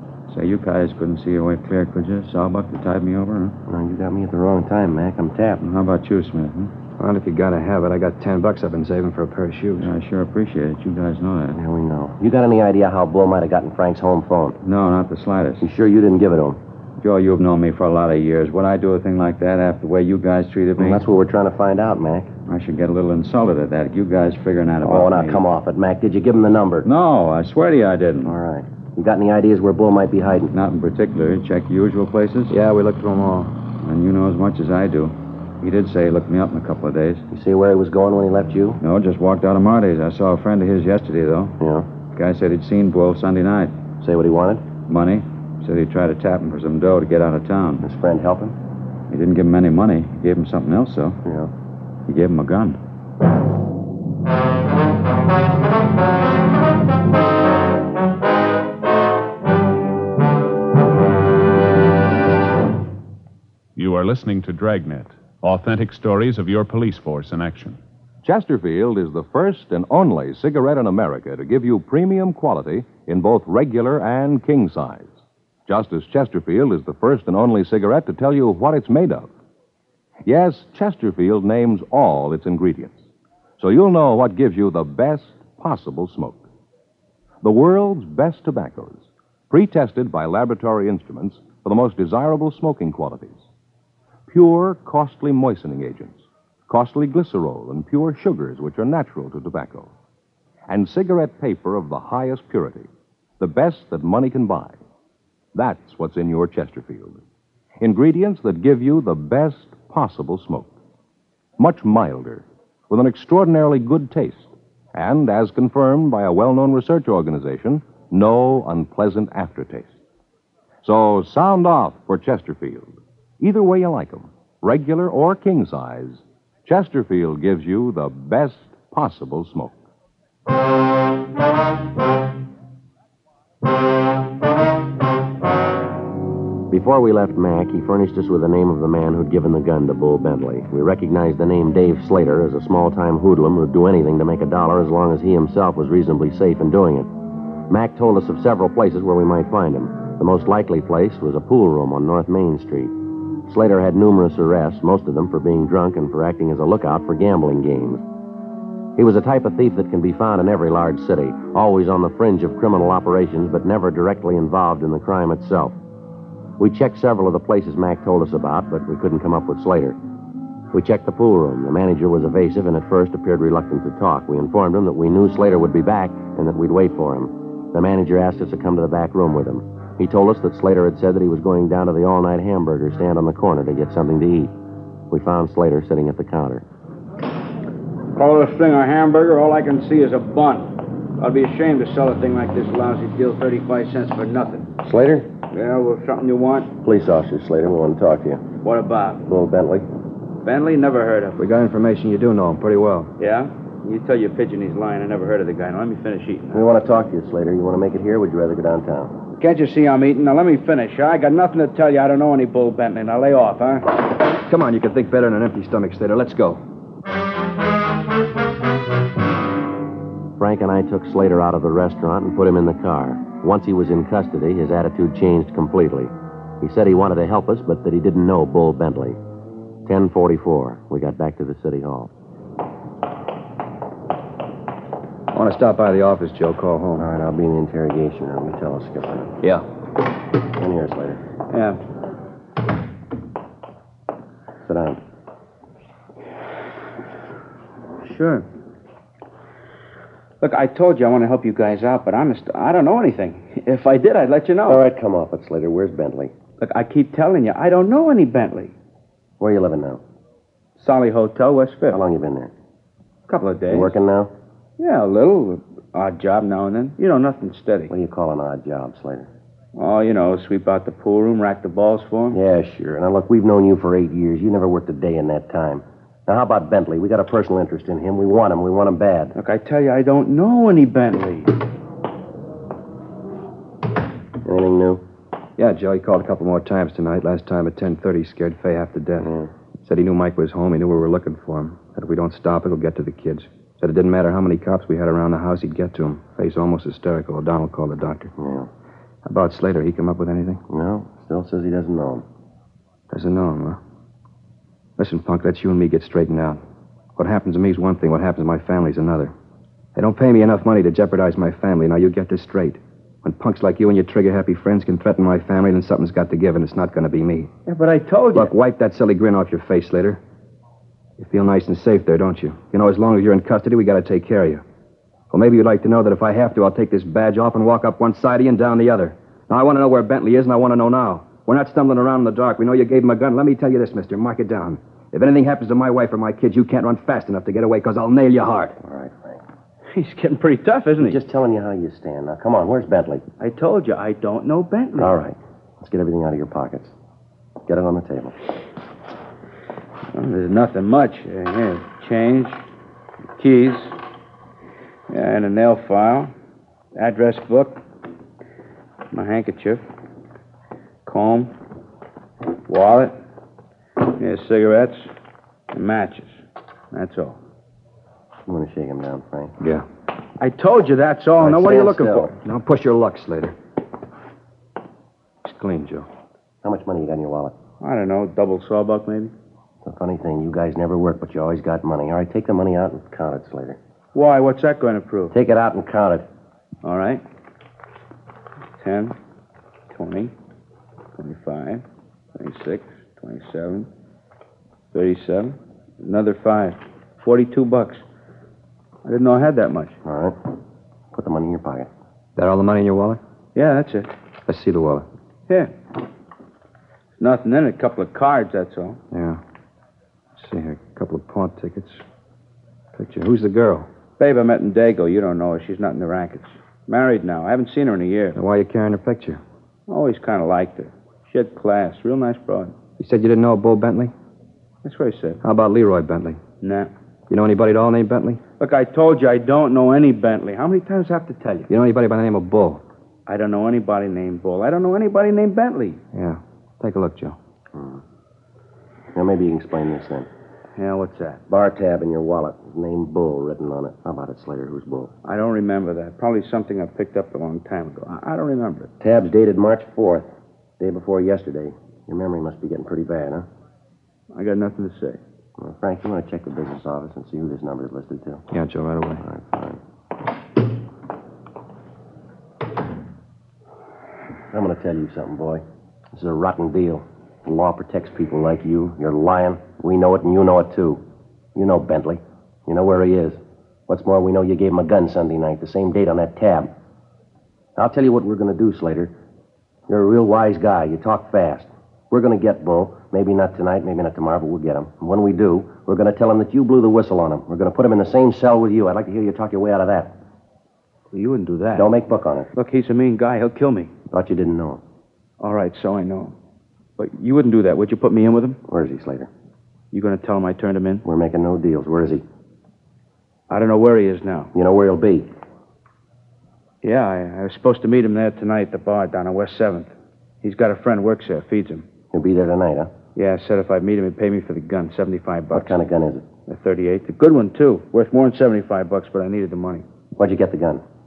Say, you guys couldn't see your way clear, could you? Sawbuck to tide me over, huh? Well, you got me at the wrong time, Mac. I'm tapped. How about you, Smith? Huh? Well, if you gotta have it, I got ten bucks I've been saving for a pair of shoes. Yeah, I sure appreciate it. You guys know that. There we know. You got any idea how Bull might have gotten Frank's home phone? No, not the slightest. You sure you didn't give it to him? Joe, you've known me for a lot of years. Would I do a thing like that after the way you guys treated me? Well, that's what we're trying to find out, Mac. I should get a little insulted at that. You guys figuring out about Oh, now me. come off it, Mac. Did you give him the number? Mm. No, I swear to you I didn't. All right. You got any ideas where Bull might be hiding? Not in particular. Check usual places? Yeah, we looked through them all. And you know as much as I do. He did say he looked me up in a couple of days. You see where he was going when he left you? No, just walked out of Marty's. I saw a friend of his yesterday, though. Yeah. Guy said he'd seen Bull Sunday night. Say what he wanted? Money. Said he'd try to tap him for some dough to get out of town. His friend help him? He didn't give him any money. He gave him something else, though. Yeah. He gave him a gun. You are listening to Dragnet, authentic stories of your police force in action. Chesterfield is the first and only cigarette in America to give you premium quality in both regular and king size. Just as Chesterfield is the first and only cigarette to tell you what it's made of. Yes, Chesterfield names all its ingredients, so you'll know what gives you the best possible smoke. The world's best tobaccos, pre tested by laboratory instruments for the most desirable smoking qualities pure, costly moistening agents, costly glycerol and pure sugars which are natural to tobacco, and cigarette paper of the highest purity, the best that money can buy. That's what's in your Chesterfield. Ingredients that give you the best possible smoke. Much milder, with an extraordinarily good taste, and as confirmed by a well known research organization, no unpleasant aftertaste. So sound off for Chesterfield. Either way you like 'em, regular or king size, Chesterfield gives you the best possible smoke. Before we left Mac, he furnished us with the name of the man who'd given the gun to Bull Bentley. We recognized the name Dave Slater as a small time hoodlum who'd do anything to make a dollar as long as he himself was reasonably safe in doing it. Mac told us of several places where we might find him. The most likely place was a pool room on North Main Street. Slater had numerous arrests, most of them for being drunk and for acting as a lookout for gambling games. He was a type of thief that can be found in every large city, always on the fringe of criminal operations, but never directly involved in the crime itself. We checked several of the places Mac told us about, but we couldn't come up with Slater. We checked the pool room. The manager was evasive and at first appeared reluctant to talk. We informed him that we knew Slater would be back and that we'd wait for him. The manager asked us to come to the back room with him. He told us that Slater had said that he was going down to the all night hamburger stand on the corner to get something to eat. We found Slater sitting at the counter. Call it a thing a hamburger. All I can see is a bun. I'd be ashamed to sell a thing like this lousy deal, 35 cents for nothing. Slater? Yeah, well, something you want? Police officer Slater. We want to talk to you. What about? Bull Bentley. Bentley? Never heard of him. We got information you do know him pretty well. Yeah? You tell your pigeon he's lying. I never heard of the guy. Now, let me finish eating. We want to talk to you, Slater. You want to make it here or would you rather go downtown? Can't you see I'm eating? Now, let me finish. huh? I got nothing to tell you. I don't know any Bull Bentley. Now, lay off, huh? Come on, you can think better than an empty stomach, Slater. Let's go. Frank and I took Slater out of the restaurant and put him in the car. Once he was in custody, his attitude changed completely. He said he wanted to help us, but that he didn't know Bull Bentley. 1044. We got back to the city hall. I want to stop by the office, Joe. Call home. All right, I'll be in the interrogation room. You tell us, Skipper. Yeah. In here, Slater. Yeah. Sit down. Sure. Look, I told you I want to help you guys out, but honest, I don't know anything. If I did, I'd let you know. All right, come off it, Slater. Where's Bentley? Look, I keep telling you, I don't know any Bentley. Where you living now? Solly Hotel, West Fifth. How long you been there? A couple of days. You working now? Yeah, a little. Odd job now and then. You know, nothing steady. What do you call an odd job, Slater? Oh, you know, sweep out the pool room, rack the balls for him. Yeah, sure. Now, look, we've known you for eight years. You never worked a day in that time. Now, how about Bentley? We got a personal interest in him. We want him. We want him bad. Look, I tell you, I don't know any Bentley. Anything new? Yeah, Joe, he called a couple more times tonight. Last time at 10.30, scared Fay half to death. Hmm. Said he knew Mike was home. He knew we were looking for him. That if we don't stop, it'll get to the kids. Said it didn't matter how many cops we had around the house, he'd get to him. Fay's almost hysterical. O'Donnell called the doctor. Hmm. Yeah. About Slater, he come up with anything? No, still says he doesn't know him. Doesn't know him, huh? Listen, Punk, let's you and me get straightened out. What happens to me is one thing, what happens to my family's another. They don't pay me enough money to jeopardize my family. Now you get this straight. When punks like you and your trigger happy friends can threaten my family, then something's got to give, and it's not going to be me. Yeah, but I told Look, wipe that silly grin off your face, Slater. You feel nice and safe there, don't you? You know, as long as you're in custody, we got to take care of you. Well, maybe you'd like to know that if I have to, I'll take this badge off and walk up one side of you and down the other. Now, I want to know where Bentley is, and I want to know now. We're not stumbling around in the dark. We know you gave him a gun. Let me tell you this, mister. Mark it down. If anything happens to my wife or my kids, you can't run fast enough to get away, because I'll nail you hard. All right, Frank. He's getting pretty tough, isn't he? Just telling you how you stand. Now, come on, where's Bentley? I told you, I don't know Bentley. All right. Let's get everything out of your pockets. Get it on the table. Well, there's nothing much. Uh, here, change, keys, yeah, and a nail file, address book, my handkerchief, comb, wallet, yeah, cigarettes, and matches. That's all. I'm going to shake him down, Frank. Yeah. I told you that's all. All right, now, what are you looking stand still. for? Now push your luck, Slater. It's clean, Joe. How much money you got in your wallet? I don't know, double sawbuck maybe. It's a funny thing. You guys never work, but you always got money. All right, take the money out and count it, Slater. Why? What's that going to prove? Take it out and count it. All right. 10, 20, 25, 26, 27, 37, another 5. 42 bucks. I didn't know I had that much. All right. Put the money in your pocket. That all the money in your wallet? Yeah, that's it. Let's see the wallet. Here. Nothing in it, a couple of cards, that's all. Yeah. Let's see here. A couple of pawn tickets. Picture. Who's the girl? Babe, I met in Dago. You don't know her. She's not in the rackets. Married now. I haven't seen her in a year. Now, why are you carrying her picture? Always kind of liked her. She had class. Real nice broad. You said you didn't know Bull Bentley? That's what I said. How about Leroy Bentley? Nah. You know anybody at all named Bentley? Look, I told you I don't know any Bentley. How many times do I have to tell you? You know anybody by the name of Bull? I don't know anybody named Bull. I don't know anybody named Bentley. Yeah. Take a look, Joe. Now, maybe you can explain this then. Yeah, what's that? Bar tab in your wallet. Name Bull written on it. How about it, Slater? Who's Bull? I don't remember that. Probably something I picked up a long time ago. I, I don't remember it. Tab's dated March 4th, day before yesterday. Your memory must be getting pretty bad, huh? I got nothing to say. Well, Frank, you want to check the business office and see who this number is listed to? Yeah, Joe, right away. All right, fine. I'm going to tell you something, boy. This is a rotten deal. The law protects people like you. You're lying. We know it, and you know it, too. You know Bentley. You know where he is. What's more, we know you gave him a gun Sunday night, the same date on that tab. I'll tell you what we're going to do, Slater. You're a real wise guy. You talk fast. We're going to get Bull. Maybe not tonight, maybe not tomorrow, but we'll get him. And when we do, we're going to tell him that you blew the whistle on him. We're going to put him in the same cell with you. I'd like to hear you talk your way out of that. You wouldn't do that. Don't make book on it. Look, he's a mean guy. He'll kill me. Thought you didn't know him. All right, so I know. But you wouldn't do that, would you? Put me in with him? Where is he, Slater? You going to tell him I turned him in? We're making no deals. Where is he? I don't know where he is now. You know where he'll be. Yeah, I, I was supposed to meet him there tonight at the bar down on West 7th. He's got a friend works there, feeds him. He'll be there tonight, huh? Yeah, I said if I meet him, he'd pay me for the gun, 75 bucks. What kind of gun is it? A 38. A good one, too. Worth more than 75 bucks, but I needed the money. Where'd you get the gun?